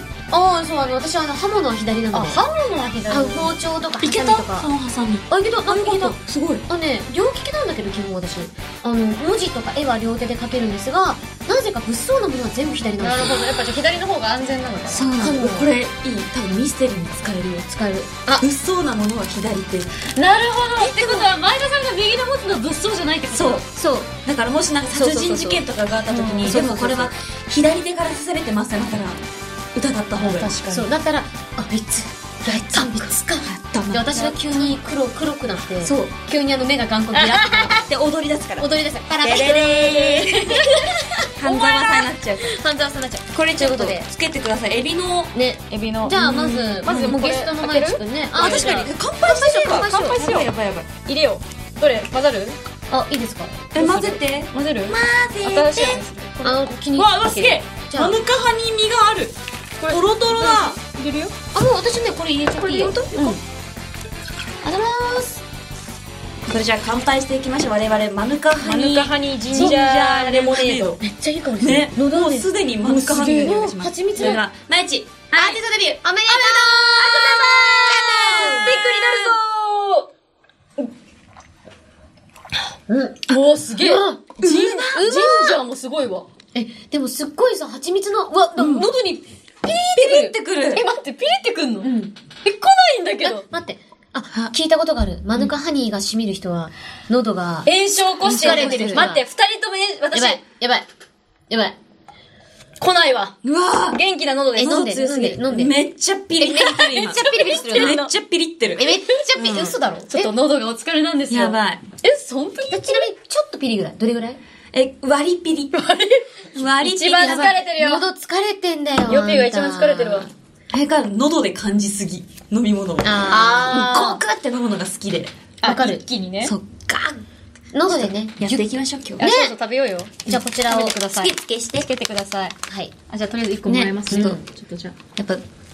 ああそうあの私はあの刃物は左なのであモの脇あ包丁とかたハサミとかあいそのハサミけたなんかいけたすごいあのね両利きなんだけど基本私あの文字とか絵は両手で描けるんですがなぜか物騒なものは全部左なんでなするよほど。やっぱじゃあ左の方が安全なのかな。そうなかのもこれいい多分ミステリーに使えるよ使えるあ物騒なものは左手なるほどってことは前田さんが右で持つのは物騒じゃないってことそそううだからもしなんか殺人事件とかがあった時にそうでそうそうもこれは左手から刺されてますってなったら疑った方が確かにそうだったらあいつライトンつかダメで私は急に黒黒くなってそう急にあの目が眼光ギラッ で踊り出すからと踊り出したパラパデラレレー半沢さんになっちゃう半沢さんになっちゃこれちょっとということでつけてくださいエビのうねエビのじゃあまずまずもうこゲれストの前地君ねあ確かに乾杯しようか乾杯しようやばいやばいや入れようどれ混ざるあいいですかばいえ混ぜて混ぜる混新しいやつあ気にわうわすげえじゃあマあヌカハニ身があるこれトロトロだ入れるよもう私ねこれ入れちゃっていいよ当うんあざますそれじゃあ乾杯していきましょう我々マヌカハマニヌカハニージンジャーレモネードめっちゃいい香りするねもうすでにマヌカハニの匂いがしまもうす蜂蜜だそれではナイチアーティストデビューおめでびっくりとううんびっくりなるぞーおーすげえうんジンジンジャーもすごいわえでもすっごいさ蜂蜜のうわな喉になるピリってくるえ待ってピリってくんのんえ来ないんだけえど待ってあ聞いたことがあるマヌカハニーが染みる人は喉が炎症起こして疲れてる待って二人ともえや私ばいやばいやばい来ないわうわ元気な喉でえす飲んで強すぎる飲んで飲んでめっちゃピリってくる今めっちゃピリピリするよめなっちゃピリってるえめっちゃピリ、嘘だろちょっと喉がお疲れなんですよやばいえ本当にえちなみにちょっとピリぐらいどれぐらいえ割りピリ割りピリ一番疲れてるよ喉疲れてんだよヨピーが一番疲れてるわあれから喉で感じすぎ飲み物をあゴクって飲むのが好きであわかある一気にねそっか喉でねやっていきましょう今あ日そうそう食べようよじゃあこちらを食べてくださいつけつけしてつけてくださいはいあじゃあとりあえず1個ねもらいますちねょっとちょっとじゃあやっぱ